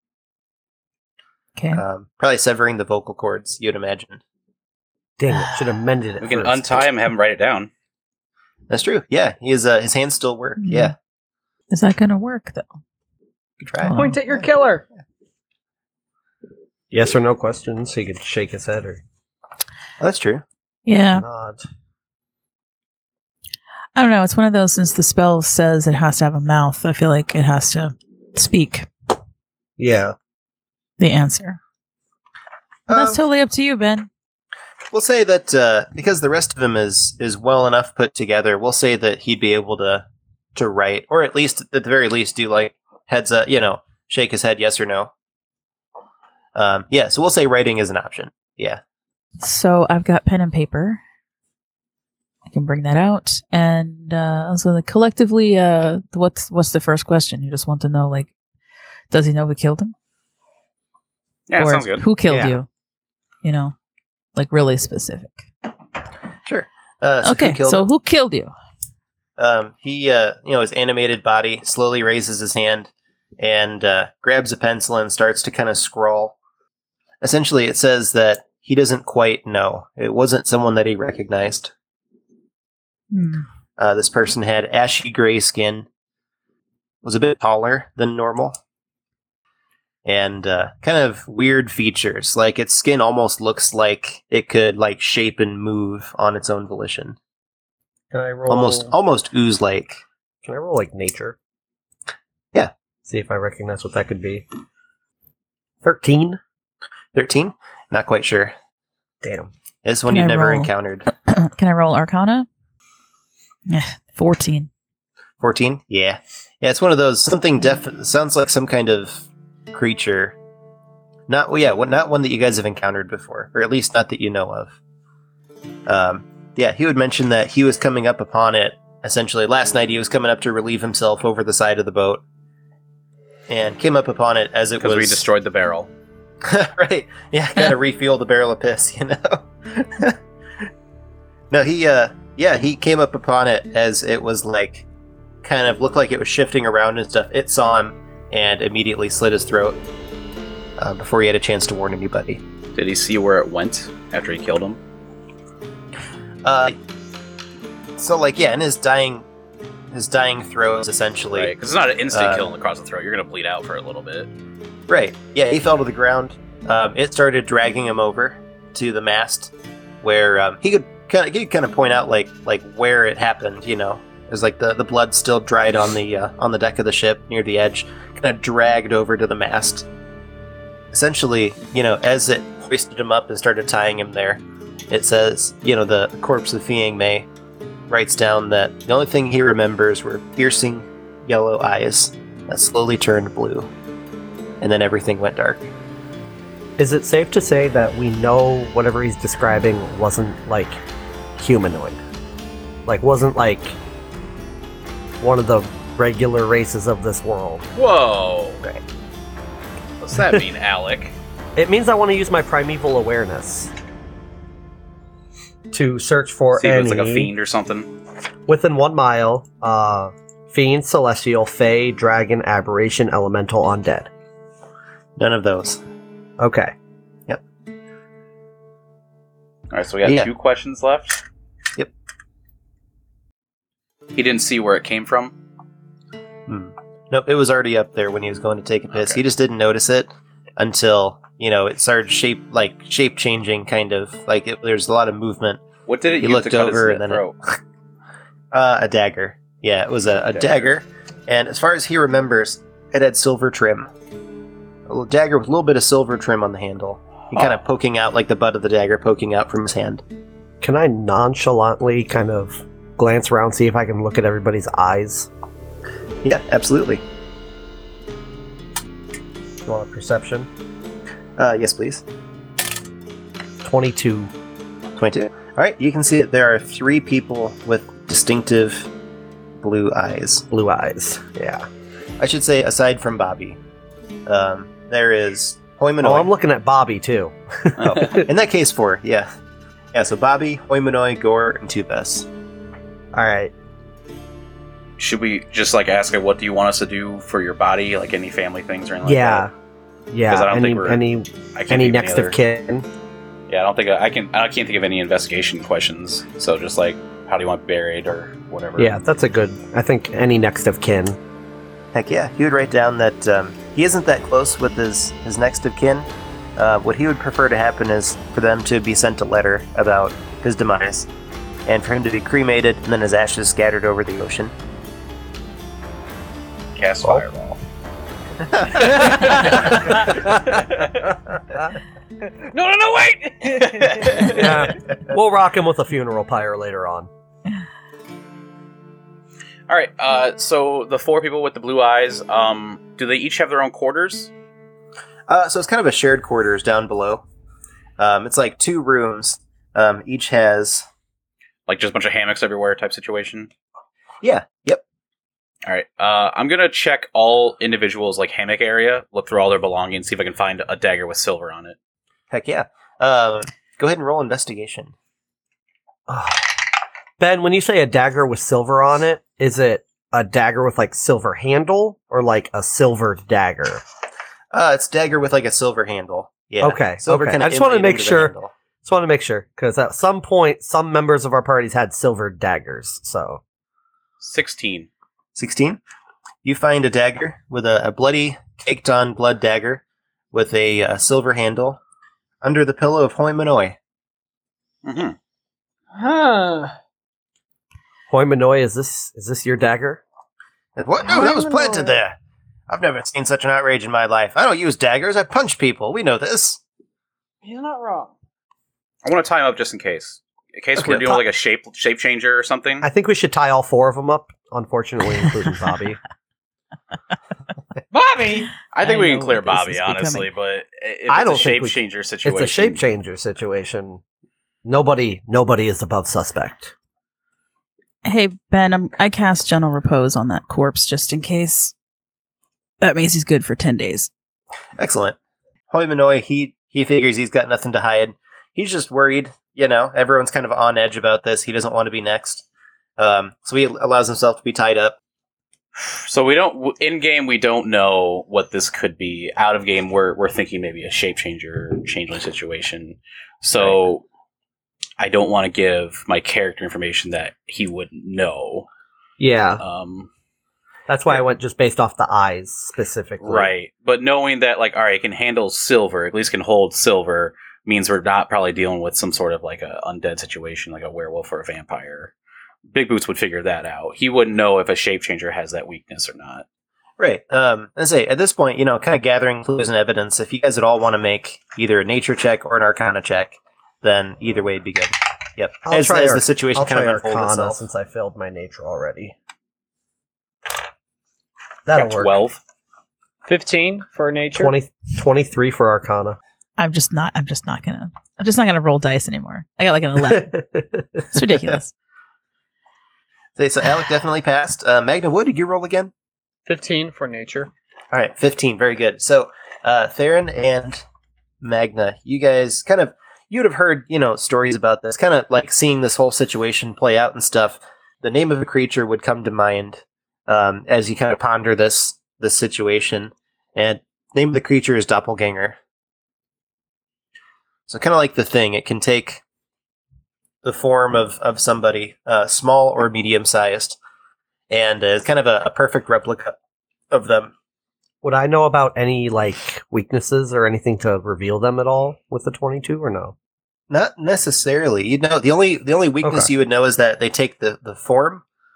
Okay. Um probably severing the vocal cords, you'd imagine. Dang it! Should have mended it. We can first. untie him, have him write it down. That's true. Yeah, his uh, his hands still work. Yeah. Is that going to work, though? Good try. Hold on. Point at your killer. Yes or no questions. He could shake his head or That's true. Yeah. nod. I don't know. It's one of those since the spell says it has to have a mouth. I feel like it has to speak Yeah. the answer. But Um, that's totally up to you, Ben. We'll say that uh because the rest of him is is well enough put together, we'll say that he'd be able to to write, or at least at the very least do like heads up, you know, shake his head yes or no. Um yeah, so we'll say writing is an option. Yeah. So I've got pen and paper. I can bring that out, and uh, so the collectively, uh, what's what's the first question? You just want to know, like, does he know who killed him? Yeah, Or sounds good. Who killed Yeah. you? You know, like really specific. Sure. Uh, so who okay, killed so him? who killed you? Um, he, uh, you know, his animated body slowly raises his hand and uh, grabs a pencil and starts to kind of scrawl. Essentially, it says that he doesn't quite know. It wasn't someone that he recognized. Hmm. Uh, this person had ashy gray skin, was a bit taller than normal, and uh, kind of weird features. Like its skin almost looks like it could like shape and move on its own volition. Can I roll? Almost, Oh. almost ooze like. Can I roll like nature? Yeah. See if I recognize what that could be. Thirteen. 13? Not quite sure. Damn. This one Can you've I never roll? encountered. can I roll Arcana? Yeah, fourteen. 14? Yeah. Yeah, it's one of those something def sounds like some kind of creature. Not well, yeah, one- not one that you guys have encountered before, or at least not that you know of. Um, yeah, he would mention that he was coming up upon it essentially last night. He was coming up to relieve himself over the side of the boat, and came up upon it as it Because was we destroyed the barrel. right. Yeah, gotta refuel the barrel of piss, you know? no, he, uh, yeah, he came up upon it as it was like, kind of looked like it was shifting around and stuff. It saw him and immediately slit his throat uh, before he had a chance to warn anybody. Did he see where it went after he killed him? Uh, so, like, yeah, in his dying his dying throes, essentially. Because it's not an instant Uh, kill across the throat. You're gonna bleed out for a little bit. Right. Yeah, he fell to the ground. Um, it started dragging him over to the mast, where um, he could kind of he could kind of point out like like where it happened. You know, it was like the the blood still dried on the uh, on the deck of the ship near the edge, kind of dragged over to the mast. Essentially, you know, as it hoisted him up and started tying him there, it says, you know, the corpse of Fiang Mei writes down that the only thing he remembers were piercing yellow eyes that slowly turned blue and then everything went dark. Is it safe to say that we know whatever he's describing wasn't like humanoid? Like wasn't like one of the regular races of this world. Whoa. What's that mean, Alec? It means I want to use my primeval awareness to search for See if any it's like a fiend or something. within one mile. Uh, fiend, celestial, fey, dragon, aberration, elemental, undead. None of those. Okay. Yep. All right, so we got Yeah. two questions left. Yep. He didn't see where it came from. Nope, it was already up there when he was going to take a piss. He just didn't notice it until you know it started shape like shape changing, kind of like it, there's a lot of movement. What did it He use looked to cut his over and neck then it- throat? uh, a dagger. Yeah, it was a, a dagger. Dagger. and as far as he remembers, it had silver trim. A little dagger with a little bit of silver trim on the handle. He kind of poking out like the butt of the dagger poking out from his hand. Can I nonchalantly kind of glance around, see if I can look at everybody's eyes? Yeah, absolutely. You want a perception? Uh, yes, please. 22. 22. All right, you can see that there are three people with distinctive blue eyes. Blue eyes, yeah. I should say, aside from Bobby, um, there is Hoymanoid. Oh, I'm looking at Bobby too. Oh, in that case, four, yeah. Yeah, so Bobby, Hoymanoid, Gore, and Tubes. All right. Should we just like ask it, what do you want us to do for your body? Like any family things or anything like yeah. Yeah. 'Cause I don't any think we're- any I can't any think of any next other- of kin. that? Yeah, I don't think I, I can. I can't think of any investigation questions. So just like, how do you want buried or whatever. Yeah, that's a good. I think any next of kin. Heck yeah, he would write down that um, he isn't that close with his, his next of kin. Uh, what he would prefer to happen is for them to be sent a letter about his demise, and for him to be cremated and then his ashes scattered over the ocean. Cast fireball. No, no, no, wait! Yeah. we'll rock him with a funeral pyre later on. All right. Uh, so the four people with the blue eyes. Um, do they each have their own quarters? Uh, so it's kind of a shared quarters down below. Um, it's like two rooms. Um, each has Like just a bunch of hammocks everywhere type situation. yeah, yep. All right. Uh, I'm gonna check all individuals like hammock area. Look through all their belongings. See if I can find a dagger with silver on it. Heck yeah. Um, go ahead and roll investigation. Ben, when you say a dagger with silver on it, is it a dagger with like silver handle or like a silver dagger? Uh, it's dagger with like a silver handle. Yeah. Okay. Silver okay. kinda I just want to inlaid make into the sure. handle. Just want to make sure because at some point, some members of our parties had silver daggers. So Sixteen. Sixteen. You find a dagger with a, a bloody, caked-on blood dagger with a uh, silver handle under the pillow of Hoi Manoi. Mm-hmm. huh. Hoi Manoi, is this is this your dagger? What? No, that was planted there. I've never seen such an outrage in my life. I don't use daggers. I punch people. We know this. He's not wrong. I want to tie them up just in case. In case Okay, we're doing tie- like a shape shape changer or something. I think we should tie all four of them up. Unfortunately, including Bobby. Bobby! I think I we know can clear what this Bobby is honestly, becoming. but i- if it's I don't a think shape we- changer situation. It's a shape changer situation. Nobody, nobody is above suspect. Hey Ben, I'm, I cast gentle repose on that corpse just in case. That means he's good for ten days. Excellent. Hoi Manoi, he he figures he's got nothing to hide. He's just worried, you know. Everyone's kind of on edge about this. He doesn't want to be next, um, so he allows himself to be tied up. So we don't w- in game. We don't know what this could be. Out of game, we're we're thinking maybe a shape changer, changeling situation. So I don't want to give my character information that he would know. Yeah. Um, That's why I went just based off the eyes specifically. Right. But knowing that, like, all right, it can handle silver, at least can hold silver, means we're not probably dealing with some sort of like a undead situation, like a werewolf or a vampire. Big Boots would figure that out. He wouldn't know if a shape changer has that weakness or not. Right. Um, and say at this point, you know, kind of gathering clues and evidence. If you guys at all want to make either a nature check or an arcana check, then either way would be good. Yep. I'll as try as Arc- the situation I'll kind try of unfolds Arcana itself. since I failed my nature already. That'll Got work. 12. 15 for nature. 20, 23 for Arcana. I'm just not. I'm just not gonna. I'm just not gonna roll dice anymore. I got like an eleven. it's ridiculous. Say, so Alec definitely passed. Uh, Magna, what did you roll again? 15 for nature. All right, 15. Very good. So, uh, Theron and Magna, you guys kind of, you would have heard, you know, stories about this, kind of like seeing this whole situation play out and stuff. The name of a creature would come to mind um, as you kind of ponder this this situation. And name of the creature is Doppelganger. So, kind of like the thing, it can take the form of, of somebody, uh, small or medium sized, and uh, it's kind of a, a perfect replica of them. Would I know about any like weaknesses or anything to reveal them at all with the 22 or no? Not necessarily. You know, the only the only weakness Okay. you would know is that they take the, the form